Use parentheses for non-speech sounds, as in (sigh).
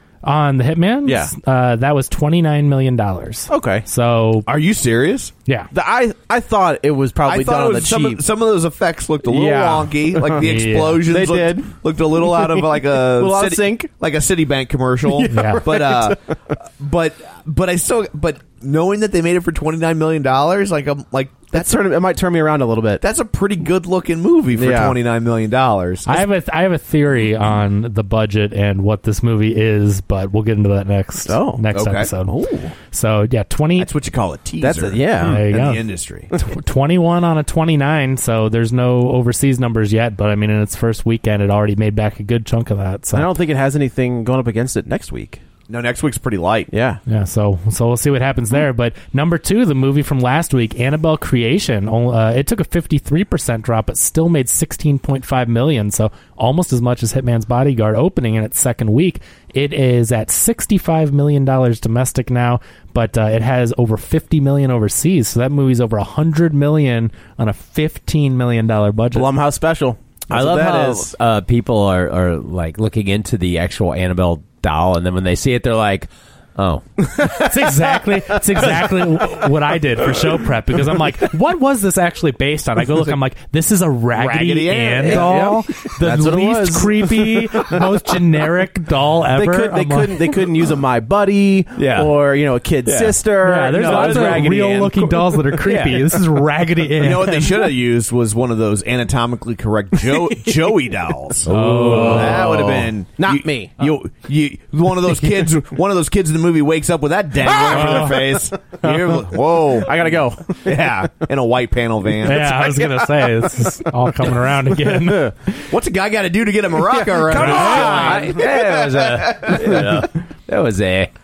on the Hitman, Yeah. uh, that was twenty nine million dollars. Okay. So are you serious? yeah, The, I I thought it was probably I thought done it on was the some, cheap. Of, some of those effects looked a little Yeah. wonky, like (laughs) the Yeah. explosions. They looked, did. looked a little (laughs) out of like a, Little out of city- sync. like a Citibank commercial. (laughs) Yeah. but uh, but but I still but knowing that they made it for twenty nine million dollars, like I'm like That that's turned, it might turn me around a little bit. that's a pretty good looking movie for Yeah. twenty nine million dollars. I have a I have a theory on the budget and what this movie is, but we'll get into that next Oh, next okay. episode. Ooh. So yeah, twenty That's what you call a teaser. That's a, yeah. There you in go. the industry. 21 on a 29, so there's no overseas numbers yet, but I mean, in its first weekend, it already made back a good chunk of that. So I don't think it has anything going up against it next week. no, next week's pretty light. Yeah. Yeah, so so we'll see what happens there. But number two, the movie from last week, Annabelle Creation, o- uh, it took a fifty three percent drop, but still made sixteen point five million, so almost as much as Hitman's Bodyguard opening in its second week. It is at sixty five million dollars domestic now, but uh, it has over fifty million overseas. So that movie's over hundred million on a fifteen million dollar budget. Blumhouse special. I That's what love that how is. uh, people are, are like looking into the actual Annabelle doll, and then when they see it, they're like, "Oh, That's exactly that's exactly w- what I did for show prep because I'm like, what was this actually based on? I go look, I'm like, this is a Raggedy, Raggedy Ann. Ann Yeah. doll, the That's what it least was. creepy, most generic doll ever. They, could, they I'm like- couldn't. They couldn't use a my buddy Yeah. or you know a kid's sister. Yeah, there's No, it lots was of Raggedy real Ann. looking dolls (laughs) that are creepy. This is Raggedy Ann. You know what they should have used was one of those anatomically correct (laughs) jo- Joey dolls. Oh, that would have been Not you- me. You, you, one of those kids. one of those kids in the movie wakes up with that dangling from their face. You're- whoa! I gotta go. yeah, in a white panel van. yeah, I was gonna say it's just all coming around again. (laughs) What's a guy got to do to get a maraca around? come his on!" (laughs) feeling? that was a, yeah,